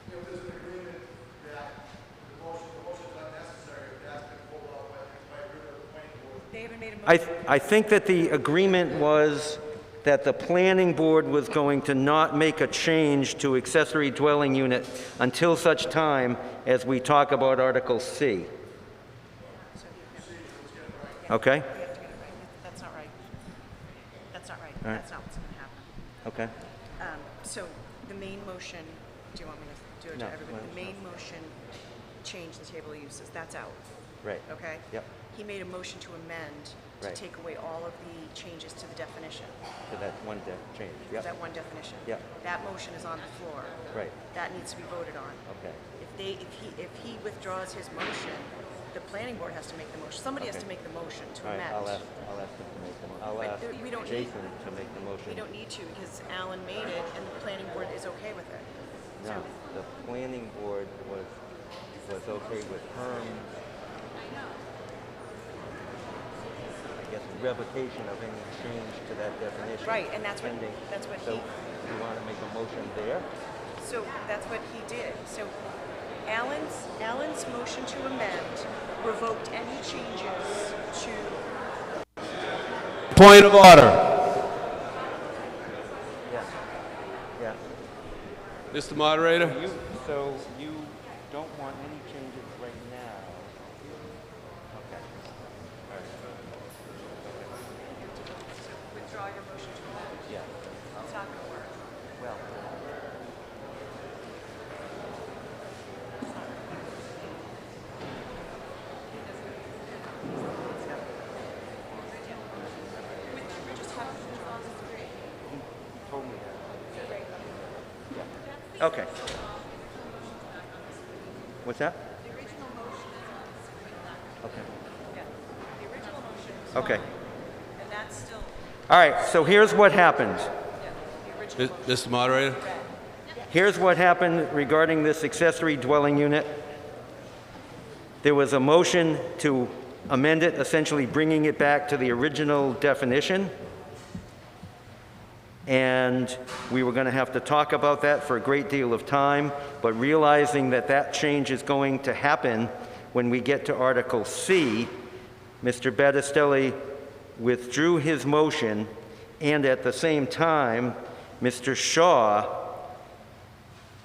They haven't made a I, motion. th- I think that the agreement was that the planning board was going to not make a change to accessory dwelling unit until such time as we talk about Article C. Okay, We have to get it right. That- That's not right. That's not right. right. That's not what's going to happen. okay. Um, So the main motion, do you want me to do it No, to everybody? no, The main motion, change the table of uses, that's out. Right. okay? Yep. He made a motion to amend to Right. take away all of the changes to the definition, So that one de- change, to yep, that one definition. Yep. That motion is on the floor. Right. That needs to be voted on. okay, If they, if he, if he withdraws his motion, the planning board has to make the motion, somebody has to make the motion to all right, amend. I'll ask, I'll ask them to make the, mo- I'll But ask there- we don't need- Jason to make the motion. We don't need to, because Alan made it, and the planning board is okay with it. No, So, the planning board was, was okay with Herm. I guess revocation of any change to that definition. Right, and that's what- pending. that's what So he- you want to make a motion there? so that's what he did. So Alan's, Alan's motion to amend revoked any changes to Point of order. Yeah. Yeah. Mr. Moderator? You, so you don't want any changes right now? withdraw your motion to amend. Yeah. It's not going to work. Well, told me that. Okay. What's that? Okay. Okay. And that's still All right, so here's what happened. the original. Mi- Mr. Moderator? Here's what happened regarding this accessory dwelling unit. There was a motion to amend it, essentially bringing it back to the original definition. And we were going to have to talk about that for a great deal of time, but realizing that that change is going to happen when we get to Article C, Mr. Battistelli withdrew his motion, and at the same time, Mr. Shaw